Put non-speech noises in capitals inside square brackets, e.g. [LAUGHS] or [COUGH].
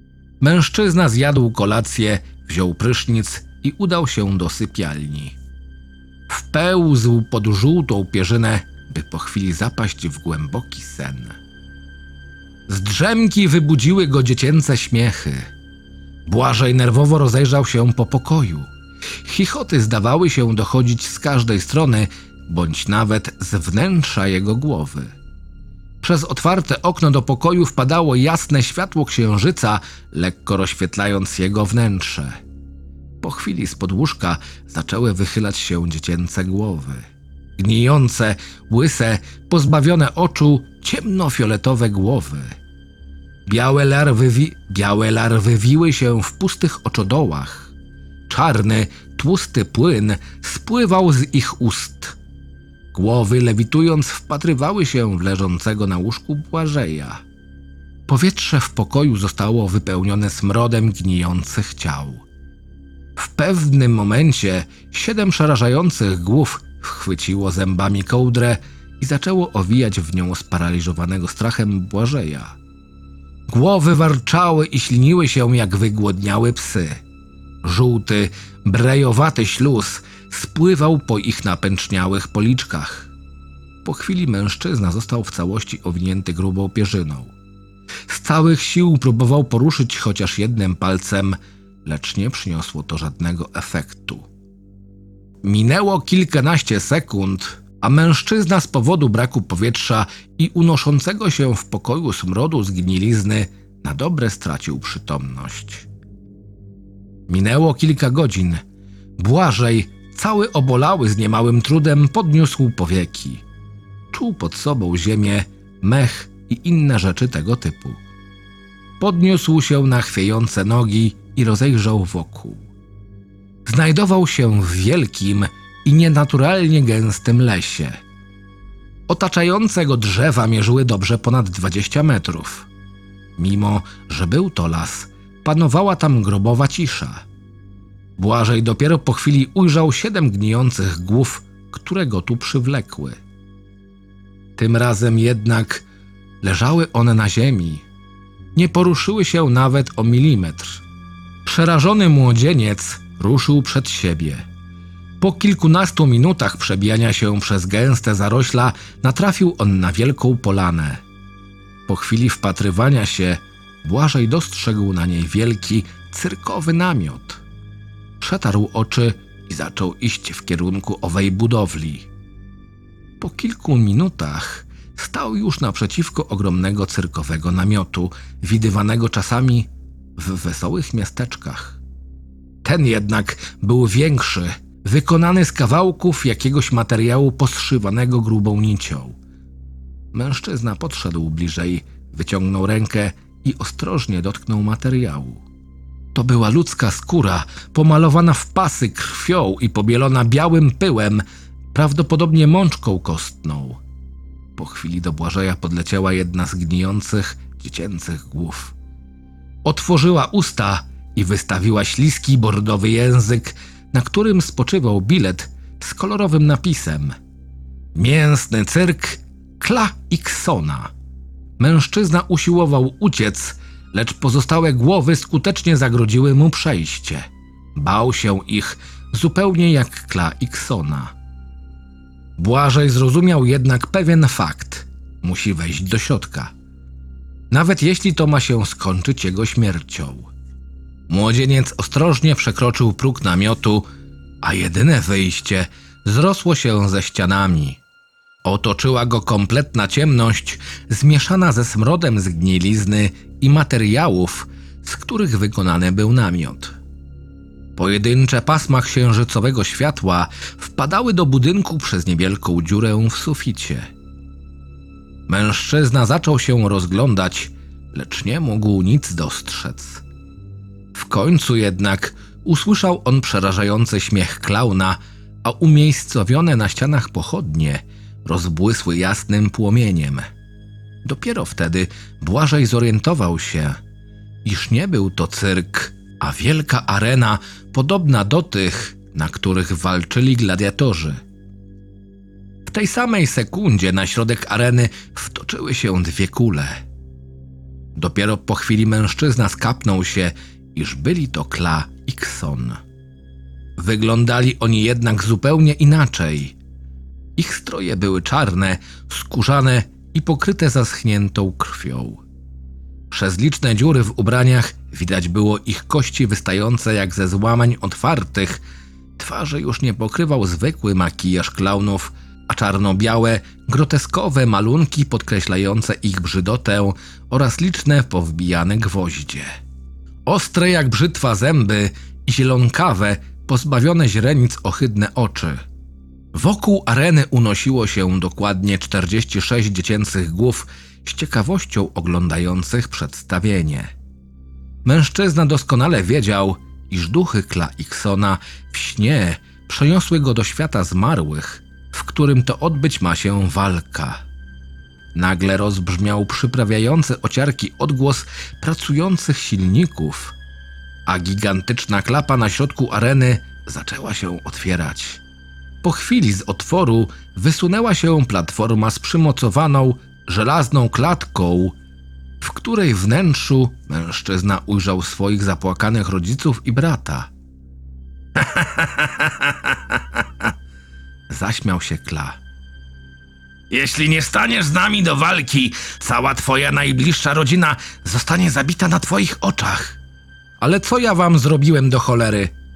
Mężczyzna zjadł kolację, wziął prysznic i udał się do sypialni. Wpełzł pod żółtą pierzynę, by po chwili zapaść w głęboki sen. Z drzemki wybudziły go dziecięce śmiechy. Błażej nerwowo rozejrzał się po pokoju. Chichoty zdawały się dochodzić z każdej strony, bądź nawet z wnętrza jego głowy. Przez otwarte okno do pokoju wpadało jasne światło księżyca, lekko rozświetlając jego wnętrze. Po chwili z łóżka zaczęły wychylać się dziecięce głowy. Gnijące, łyse, pozbawione oczu, ciemnofioletowe głowy. Białe larwy, wi- białe larwy wiły się w pustych oczodołach. Czarny, tłusty płyn spływał z ich ust. Głowy lewitując wpatrywały się w leżącego na łóżku Błażeja. Powietrze w pokoju zostało wypełnione smrodem gnijących ciał. W pewnym momencie siedem przerażających głów chwyciło zębami kołdrę i zaczęło owijać w nią sparaliżowanego strachem Błażeja. Głowy warczały i śliniły się jak wygłodniałe psy. Żółty, brejowaty śluz spływał po ich napęczniałych policzkach. Po chwili mężczyzna został w całości owinięty grubą pierzyną. Z całych sił próbował poruszyć chociaż jednym palcem, lecz nie przyniosło to żadnego efektu. Minęło kilkanaście sekund, a mężczyzna z powodu braku powietrza i unoszącego się w pokoju smrodu zgnilizny na dobre stracił przytomność. Minęło kilka godzin. Błażej, cały obolały z niemałym trudem, podniósł powieki. Czuł pod sobą ziemię, mech i inne rzeczy tego typu. Podniósł się na chwiejące nogi i rozejrzał wokół. Znajdował się w wielkim i nienaturalnie gęstym lesie. Otaczające go drzewa mierzyły dobrze ponad 20 metrów. Mimo, że był to las, panowała tam grobowa cisza. Błażej dopiero po chwili ujrzał siedem gnijących głów, które go tu przywlekły. Tym razem jednak leżały one na ziemi. Nie poruszyły się nawet o milimetr. Przerażony młodzieniec ruszył przed siebie. Po kilkunastu minutach przebijania się przez gęste zarośla natrafił on na wielką polanę. Po chwili wpatrywania się Błażej dostrzegł na niej wielki, cyrkowy namiot. Przetarł oczy i zaczął iść w kierunku owej budowli. Po kilku minutach stał już naprzeciwko ogromnego cyrkowego namiotu, widywanego czasami w wesołych miasteczkach. Ten jednak był większy, wykonany z kawałków jakiegoś materiału poszywanego grubą nicią. Mężczyzna podszedł bliżej, wyciągnął rękę i ostrożnie dotknął materiału. To była ludzka skóra, pomalowana w pasy krwią i pobielona białym pyłem, prawdopodobnie mączką kostną. Po chwili do Błażeja podleciała jedna z gnijących, dziecięcych głów. Otworzyła usta i wystawiła śliski bordowy język, na którym spoczywał bilet z kolorowym napisem Mięsny cyrk Kla Iksona. Mężczyzna usiłował uciec, lecz pozostałe głowy skutecznie zagrodziły mu przejście. Bał się ich zupełnie jak Kla Iksona. Błażej zrozumiał jednak pewien fakt. Musi wejść do środka. Nawet jeśli to ma się skończyć jego śmiercią. Młodzieniec ostrożnie przekroczył próg namiotu, a jedyne wyjście zrosło się ze ścianami. Otoczyła go kompletna ciemność, zmieszana ze smrodem zgnilizny i materiałów, z których wykonany był namiot. Pojedyncze pasma księżycowego światła wpadały do budynku przez niewielką dziurę w suficie. Mężczyzna zaczął się rozglądać, lecz nie mógł nic dostrzec. Końcu jednak usłyszał on przerażający śmiech klauna, a umiejscowione na ścianach pochodnie rozbłysły jasnym płomieniem. Dopiero wtedy Błażej zorientował się, iż nie był to cyrk, a wielka arena podobna do tych, na których walczyli gladiatorzy. W tej samej sekundzie na środek areny wtoczyły się dwie kule. Dopiero po chwili mężczyzna skapnął się, iż byli to Kla i Kson. Wyglądali oni jednak zupełnie inaczej. Ich stroje były czarne, skórzane i pokryte zaschniętą krwią. Przez liczne dziury w ubraniach widać było ich kości wystające jak ze złamań otwartych. Twarze już nie pokrywał zwykły makijaż klaunów, a czarno-białe, groteskowe malunki podkreślające ich brzydotę oraz liczne powbijane gwoździe. Ostre jak brzytwa zęby i zielonkawe, pozbawione źrenic ohydne oczy. Wokół areny unosiło się dokładnie 46 dziecięcych głów z ciekawością oglądających przedstawienie. Mężczyzna doskonale wiedział, iż duchy Kla Iksona w śnie przeniosły go do świata zmarłych, w którym to odbyć ma się walka. Nagle rozbrzmiał przyprawiający ociarki odgłos pracujących silników, a gigantyczna klapa na środku areny zaczęła się otwierać. Po chwili z otworu wysunęła się platforma z przymocowaną żelazną klatką, w której wnętrzu mężczyzna ujrzał swoich zapłakanych rodziców i brata. [LAUGHS] Zaśmiał się Kla. Jeśli nie staniesz z nami do walki, cała twoja najbliższa rodzina zostanie zabita na twoich oczach. Ale co ja wam zrobiłem do cholery?